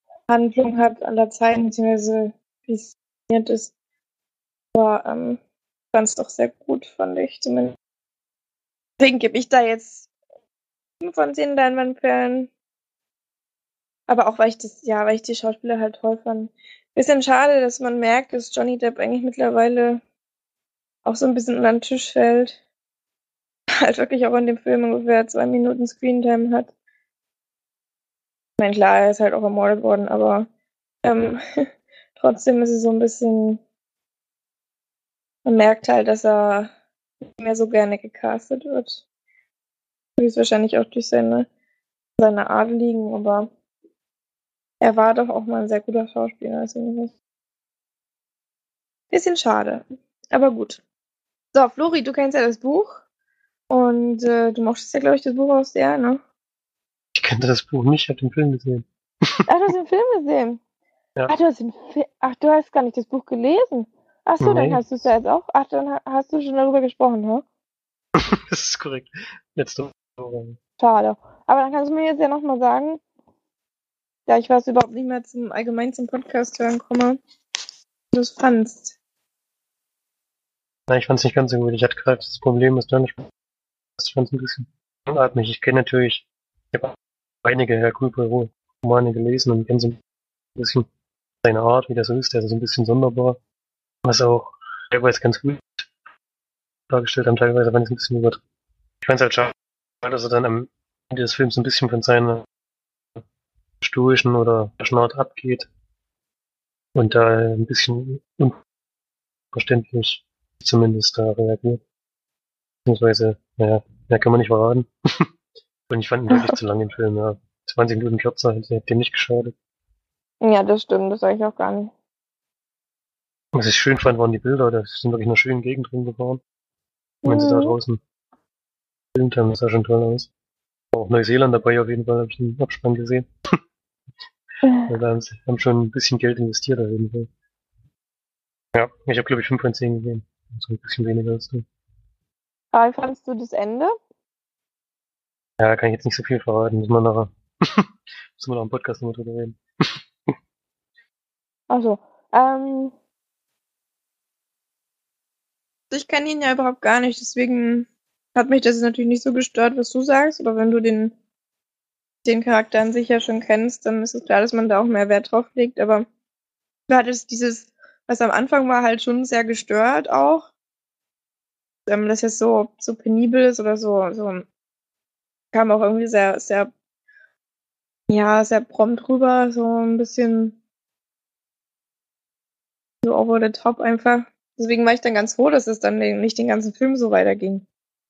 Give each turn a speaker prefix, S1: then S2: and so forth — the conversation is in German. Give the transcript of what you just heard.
S1: Handlung hat aller Zeiten, beziehungsweise wie es ist. Aber ähm, es doch sehr gut, fand ich zumindest. Deswegen gebe ich da jetzt 5 von 10 Leinwandperlen. Aber auch weil ich das, ja, weil ich die Schauspieler halt toll fand. Bisschen schade, dass man merkt, dass Johnny Depp eigentlich mittlerweile auch so ein bisschen unter den Tisch fällt. Halt wirklich auch in dem Film ungefähr zwei Minuten Screentime hat. Ich meine, klar, er ist halt auch ermordet worden, aber ähm, trotzdem ist es so ein bisschen. Man merkt halt, dass er nicht mehr so gerne gecastet wird. Ist wahrscheinlich auch durch seine, seine Art liegen, aber er war doch auch mal ein sehr guter Schauspieler. Also bisschen schade, aber gut. So, Flori, du kennst ja das Buch und äh, du mochtest ja, glaube ich, das Buch auch sehr, ne?
S2: Ich kannte das Buch nicht, ich habe den Film gesehen.
S1: Ach, du hast den Film gesehen?
S2: Ja.
S1: Ach, du hast den Fi Ach, du hast gar nicht das Buch gelesen. Ach so, dann
S2: Nee.
S1: hast du es ja jetzt auch. Ach, dann ha- hast du schon darüber gesprochen, ne?
S2: das ist korrekt. Letzte Woche.
S1: Schade. Aber dann kannst du mir jetzt ja nochmal sagen, da ich was überhaupt nicht mehr zum allgemein zum Podcast hören komme, wie du es fandst.
S2: Nein, ich fand es nicht ganz so gut. Ich hatte gerade das Problem, dass du nicht. Ich fand es ein bisschen unatmig. Ich kenne natürlich, ich habe einige Herr Poirot Romane gelesen und kenne so ein bisschen seine Art, wie das so ist. Der ist so ein bisschen sonderbar. Was auch teilweise ganz gut dargestellt haben, teilweise fand ich es ein bisschen übertrieben. Ich fand es halt schade, dass er dann am Ende des Films ein bisschen von seiner stoischen oder Art abgeht und da ein bisschen unverständlich zumindest da reagiert. Beziehungsweise, naja, mehr kann man nicht verraten. und ich fand ihn wirklich zu lang im Film, ja. 20 Minuten kürzer hätte dem nicht geschadet.
S1: Ja, das stimmt, das sage ich auch gar nicht.
S2: Was ich schön fand, waren die Bilder, da sind wirklich in einer schönen Gegend rumgefahren. Und wenn sie da
S1: Mhm.
S2: draußen gefilmt haben, das sah schon toll aus. War Auch Neuseeland dabei auf jeden Fall, habe ich den Abspann gesehen. Also da haben sie haben schon ein bisschen Geld investiert auf jeden Fall. Ja, ich habe glaube ich 5 von 10 gegeben. So ein bisschen weniger als du.
S1: Aber fandst du das Ende?
S2: Ja, kann ich jetzt nicht so viel verraten. Müssen wir nachher, müssen wir noch im Podcast nochmal drüber reden.
S1: Also, ähm. Ich kenne ihn ja überhaupt gar nicht, deswegen hat mich das natürlich nicht so gestört, was du sagst, aber wenn du den, den Charakter an sich ja schon kennst, dann ist es klar, dass man da auch mehr Wert drauf legt, aber du hattest dieses, was am Anfang war, halt schon sehr gestört auch. Ähm, dass jetzt so, so penibel ist oder so, so kam auch irgendwie sehr, sehr, ja, sehr prompt rüber, so ein bisschen so over the top einfach. Deswegen war ich dann ganz froh, dass es dann nicht den ganzen Film so weiterging.